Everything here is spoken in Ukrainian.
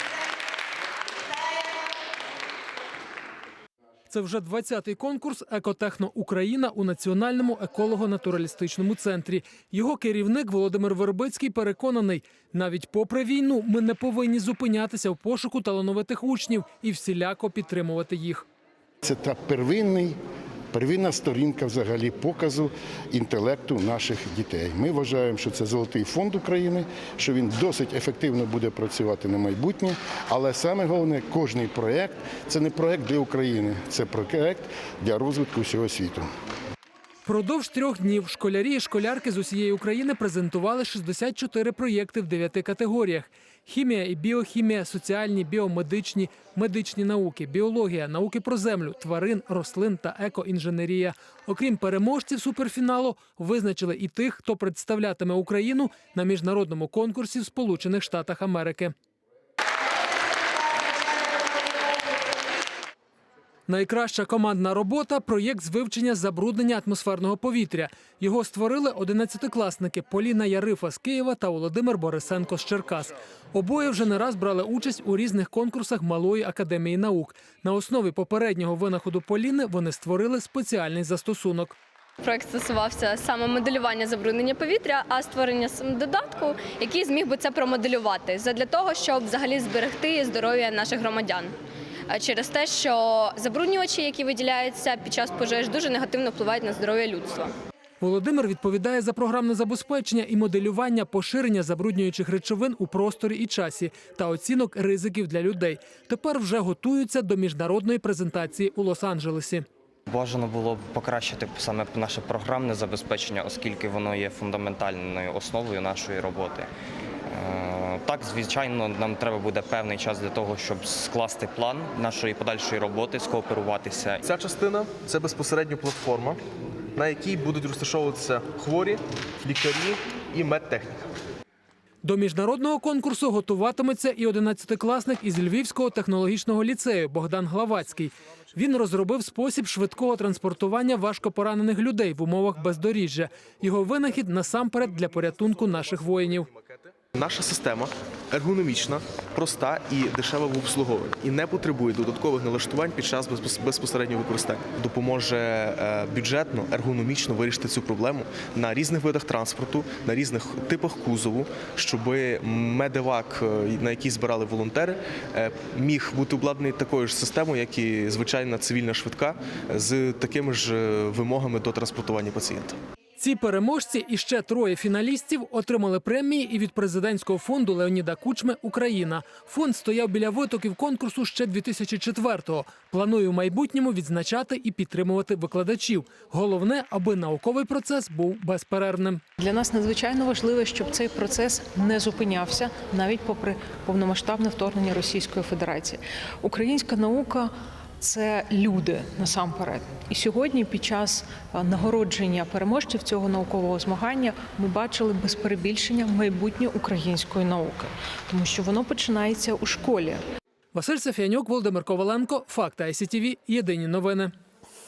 Це вже 20-й конкурс Екотехно Україна у Національному еколого-натуралістичному центрі. Його керівник Володимир Вербицький переконаний, навіть попри війну ми не повинні зупинятися в пошуку талановитих учнів і всіляко підтримувати їх. Це та первинний, первинна сторінка взагалі показу інтелекту наших дітей. Ми вважаємо, що це золотий фонд України, що він досить ефективно буде працювати на майбутнє. Але саме головне, кожний проєкт це не проєкт для України, це проєкт для розвитку всього світу. Впродовж трьох днів школярі і школярки з усієї України презентували 64 проєкти в дев'яти категоріях: хімія і біохімія, соціальні, біомедичні, медичні науки, біологія, науки про землю, тварин, рослин та екоінженерія. Окрім переможців суперфіналу, визначили і тих, хто представлятиме Україну на міжнародному конкурсі в Сполучених Штатах Америки. Найкраща командна робота проєкт з вивчення забруднення атмосферного повітря. Його створили одинадцятикласники Поліна Ярифа з Києва та Володимир Борисенко з Черкас. Обоє вже не раз брали участь у різних конкурсах Малої академії наук. На основі попереднього винаходу Поліни вони створили спеціальний застосунок. Проект стосувався саме моделювання забруднення повітря, а створення додатку, який зміг би це промоделювати задля того, щоб взагалі зберегти здоров'я наших громадян. А Через те, що забруднювачі, які виділяються під час пожеж, дуже негативно впливають на здоров'я людства. Володимир відповідає за програмне забезпечення і моделювання поширення забруднюючих речовин у просторі і часі та оцінок ризиків для людей. Тепер вже готуються до міжнародної презентації у Лос-Анджелесі. Бажано було б покращити саме наше програмне забезпечення, оскільки воно є фундаментальною основою нашої роботи. Так, звичайно, нам треба буде певний час для того, щоб скласти план нашої подальшої роботи, скооперуватися. Ця частина це безпосередньо платформа, на якій будуть розташовуватися хворі, лікарі і медтехніка. До міжнародного конкурсу готуватиметься і 11-класник із Львівського технологічного ліцею Богдан Главацький. Він розробив спосіб швидкого транспортування важкопоранених людей в умовах бездоріжжя. Його винахід насамперед для порятунку наших воїнів. Наша система ергономічна, проста і дешева в обслуговуванні і не потребує додаткових налаштувань під час безпосереднього використання. Допоможе е, бюджетно, ергономічно вирішити цю проблему на різних видах транспорту, на різних типах кузову, щоб медевак, е, на який збирали волонтери, е, міг бути обладнаний такою ж системою, як і звичайна цивільна швидка, з такими ж вимогами до транспортування пацієнта. Ці переможці і ще троє фіналістів отримали премії і від президентського фонду Леоніда Кучми Україна. Фонд стояв біля витоків конкурсу ще 2004-го. Планує в майбутньому відзначати і підтримувати викладачів. Головне, аби науковий процес був безперервним. Для нас надзвичайно важливо, щоб цей процес не зупинявся навіть попри повномасштабне вторгнення Російської Федерації. Українська наука. Це люди насамперед, і сьогодні, під час е, нагородження переможців цього наукового змагання, ми бачили без перебільшення майбутнє української науки, тому що воно починається у школі. Василь Сафіанюк, Володимир Коваленко, Факти ICTV, Єдині новини.